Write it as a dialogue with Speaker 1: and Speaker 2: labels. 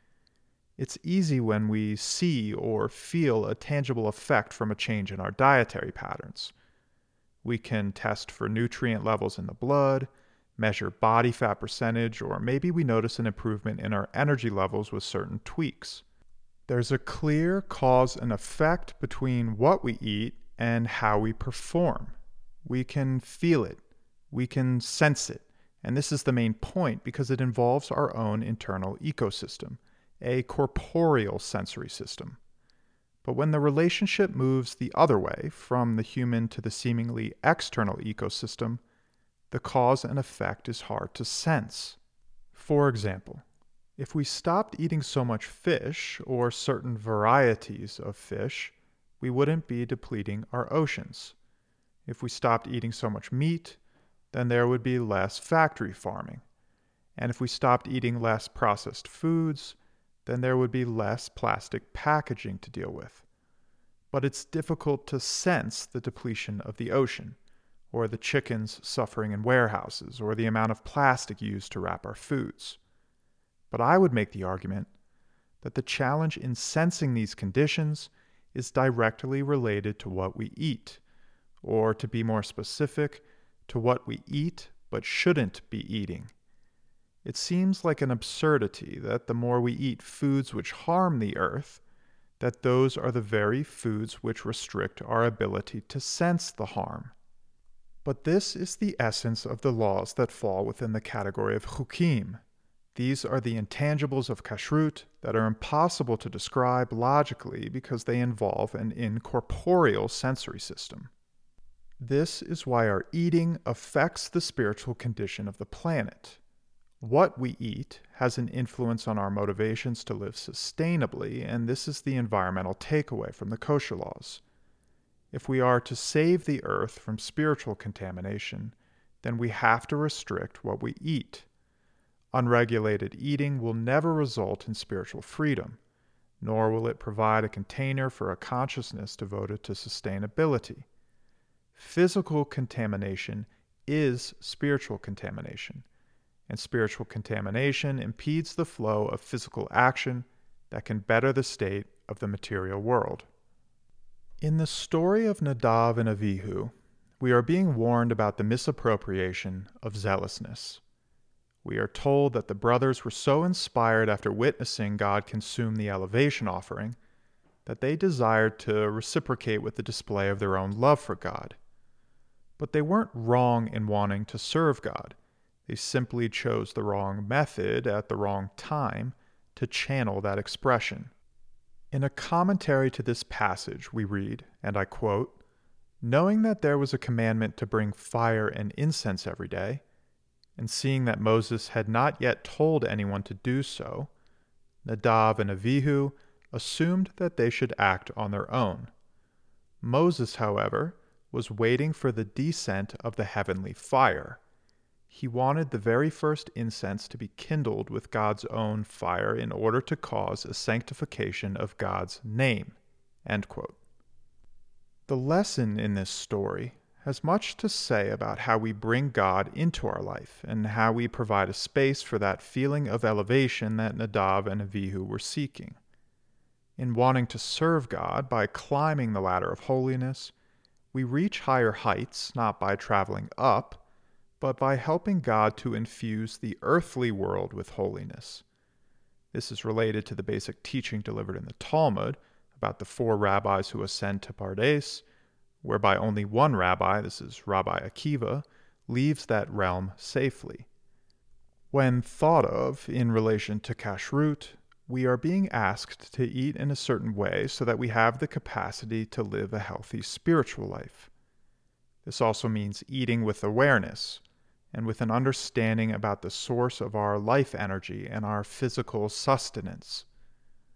Speaker 1: It's easy when we see or feel a tangible effect from a change in our dietary patterns. We can test for nutrient levels in the blood, measure body fat percentage, or maybe we notice an improvement in our energy levels with certain tweaks. There's a clear cause and effect between what we eat and how we perform. We can feel it, we can sense it, and this is the main point because it involves our own internal ecosystem a corporeal sensory system. But when the relationship moves the other way, from the human to the seemingly external ecosystem, the cause and effect is hard to sense. For example, if we stopped eating so much fish or certain varieties of fish, we wouldn't be depleting our oceans. If we stopped eating so much meat, then there would be less factory farming. And if we stopped eating less processed foods, then there would be less plastic packaging to deal with. but it's difficult to sense the depletion of the ocean, or the chickens suffering in warehouses, or the amount of plastic used to wrap our foods. But I would make the argument that the challenge in sensing these conditions is directly related to what we eat, or to be more specific, to what we eat but shouldn't be eating. It seems like an absurdity that the more we eat foods which harm the earth, that those are the very foods which restrict our ability to sense the harm. But this is the essence of the laws that fall within the category of chukim. These are the intangibles of kashrut that are impossible to describe logically because they involve an incorporeal sensory system. This is why our eating affects the spiritual condition of the planet. What we eat has an influence on our motivations to live sustainably, and this is the environmental takeaway from the kosher laws. If we are to save the earth from spiritual contamination, then we have to restrict what we eat. Unregulated eating will never result in spiritual freedom, nor will it provide a container for a consciousness devoted to sustainability. Physical contamination is spiritual contamination and spiritual contamination impedes the flow of physical action that can better the state of the material world. In the story of Nadav and Avihu, we are being warned about the misappropriation of zealousness. We are told that the brothers were so inspired after witnessing God consume the elevation offering that they desired to reciprocate with the display of their own love for God. But they weren't wrong in wanting to serve God. They simply chose the wrong method at the wrong time to channel that expression. In a commentary to this passage, we read, and I quote, Knowing that there was a commandment to bring fire and incense every day, and seeing that Moses had not yet told anyone to do so, Nadav and Avihu assumed that they should act on their own. Moses, however, was waiting for the descent of the heavenly fire he wanted the very first incense to be kindled with God's own fire in order to cause a sanctification of God's name. The lesson in this story has much to say about how we bring God into our life and how we provide a space for that feeling of elevation that Nadav and Avihu were seeking. In wanting to serve God by climbing the ladder of holiness, we reach higher heights not by traveling up but by helping God to infuse the earthly world with holiness. This is related to the basic teaching delivered in the Talmud about the four rabbis who ascend to Pardes, whereby only one rabbi, this is Rabbi Akiva, leaves that realm safely. When thought of in relation to kashrut, we are being asked to eat in a certain way so that we have the capacity to live a healthy spiritual life. This also means eating with awareness, and with an understanding about the source of our life energy and our physical sustenance.